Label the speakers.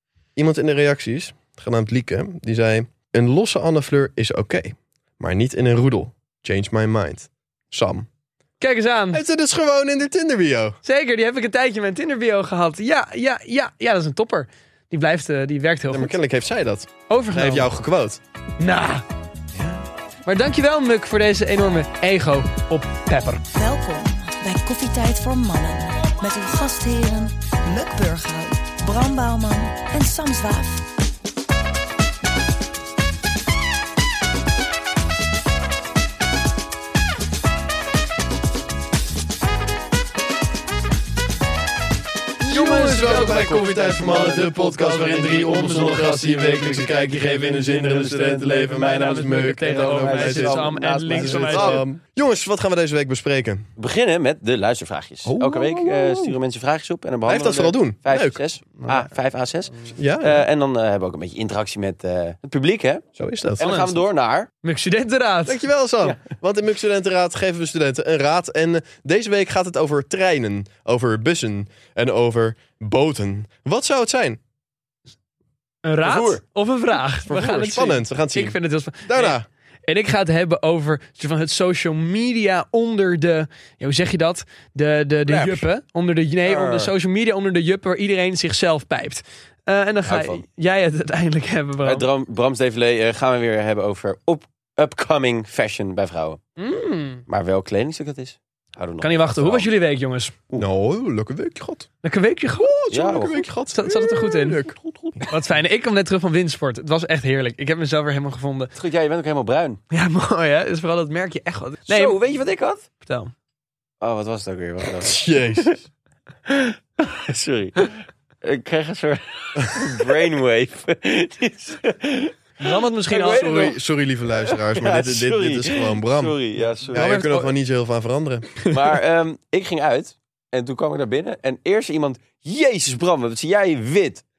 Speaker 1: Iemand in de reacties, genaamd Lieke, die zei... Een losse Annefleur is oké, maar niet in een roedel. Change my mind. Sam.
Speaker 2: Kijk eens aan.
Speaker 1: Heeft ze dus gewoon in de Tinder bio.
Speaker 2: Zeker, die heb ik een tijdje in mijn Tinder bio gehad. Ja, ja, ja. Ja, dat is een topper. Die blijft, eh, die werkt heel
Speaker 1: Ja, maar
Speaker 2: goed.
Speaker 1: kennelijk heeft zij dat. Zij
Speaker 2: Overgenomen.
Speaker 1: heeft jou gequote.
Speaker 2: Nou. Maar dankjewel, Muk, voor deze enorme ego op Pepper.
Speaker 3: Welkom bij Koffietijd voor Mannen. Met uw gastheren Muk Burghuis, Bram Bouwman en Sam Zwaaf.
Speaker 1: Jongens, welkom bij Koffietijd voor Mannen, de podcast waarin drie onbezonnen gasten hier wekelijks een kijkje geven in hun zinderende studentenleven. Mijn naam is Meuk, tegenover mij zit
Speaker 2: Sam en
Speaker 1: naast mij
Speaker 2: links
Speaker 1: zit
Speaker 2: van mij
Speaker 1: Sam. ehm, Jongens, wat gaan we deze week bespreken?
Speaker 4: We beginnen met de luistervraagjes.
Speaker 1: Oh.
Speaker 4: Elke week eh, sturen mensen vraagjes op. En dan
Speaker 1: Blijf dat
Speaker 4: behandelen
Speaker 1: vooral doen.
Speaker 4: we er
Speaker 1: Leuk.
Speaker 4: Vijf, zes, A, vijf à zes.
Speaker 1: Ja,
Speaker 4: Eh, en dan eh, hebben we ook een beetje interactie met eh, het publiek. Hè? En
Speaker 1: zo is dat.
Speaker 4: dan gaan we door naar...
Speaker 2: Muk Studentenraad.
Speaker 1: Dankjewel Sam. Want in MUG Studentenraad geven we studenten een raad. En eh, deze week gaat het over treinen, over bussen en over boten. Wat zou het zijn?
Speaker 2: Een raad
Speaker 4: Vervoer.
Speaker 2: of een vraag? We gaan het
Speaker 1: Spannend, we gaan het
Speaker 2: zien. Ik
Speaker 1: zien.
Speaker 2: vind het heel spannend.
Speaker 1: Daarna.
Speaker 2: En ik ga het hebben over een soort van het social media onder de. Ja, hoe zeg je dat? De, de, de
Speaker 1: Raps.
Speaker 2: juppen. Onder de, nee, onder de social media onder de juppen waar iedereen zichzelf pijpt. Eh, en dan ga
Speaker 4: Hou van.
Speaker 2: jij het uiteindelijk hebben, Bram.
Speaker 4: Uit Bram, Brams Develé eh, gaan we weer hebben over op, upcoming fashion bij vrouwen.
Speaker 2: Mm.
Speaker 4: Maar welk kledingstuk dat is, houden we nog.
Speaker 2: Kan niet wachten. Hoe was jullie week, jongens?
Speaker 1: Nou, leuke weekje gehad.
Speaker 2: Lekker weekje goed.
Speaker 1: Zo'n
Speaker 4: Ja,
Speaker 1: leuke
Speaker 4: hoor.
Speaker 1: weekje gehad.
Speaker 2: Zat- zat het er goed in?
Speaker 1: Heerlijk. Goed, goed.
Speaker 2: Wat fijn. Ik kwam net terug van windsport. Het was echt heerlijk. Ik heb mezelf weer helemaal gevonden.
Speaker 4: Goed, jij bent ook helemaal bruin.
Speaker 2: Ja, mooi hè. Dus vooral dat merk je echt wat.
Speaker 4: Nee,
Speaker 2: Nee,
Speaker 4: Zo, weet je wat ik had?
Speaker 2: vertel.
Speaker 4: Oh, wat was het ook weer? Wacht even.
Speaker 1: Jezus.
Speaker 4: Sorry. Ik kreeg een soort brainwave. Dit is-
Speaker 2: Bram had misschien
Speaker 4: Ik
Speaker 2: al.
Speaker 4: weet het
Speaker 1: Sorry, sorry lieve luisteraars, maar
Speaker 4: Ja,
Speaker 1: dit, dit,
Speaker 4: sorry.
Speaker 1: dit is gewoon Bram.
Speaker 4: Sorry,
Speaker 1: Ja,
Speaker 4: ja, sorry.
Speaker 2: Bram
Speaker 1: daar
Speaker 2: heeft
Speaker 1: kunnen we
Speaker 2: o-
Speaker 1: gewoon niet zo heel veel aan veranderen.
Speaker 4: Maar ehm, ik ging uit en toen kwam ik naar binnen. En eerst iemand, jezus Bram, wat zie jij wit.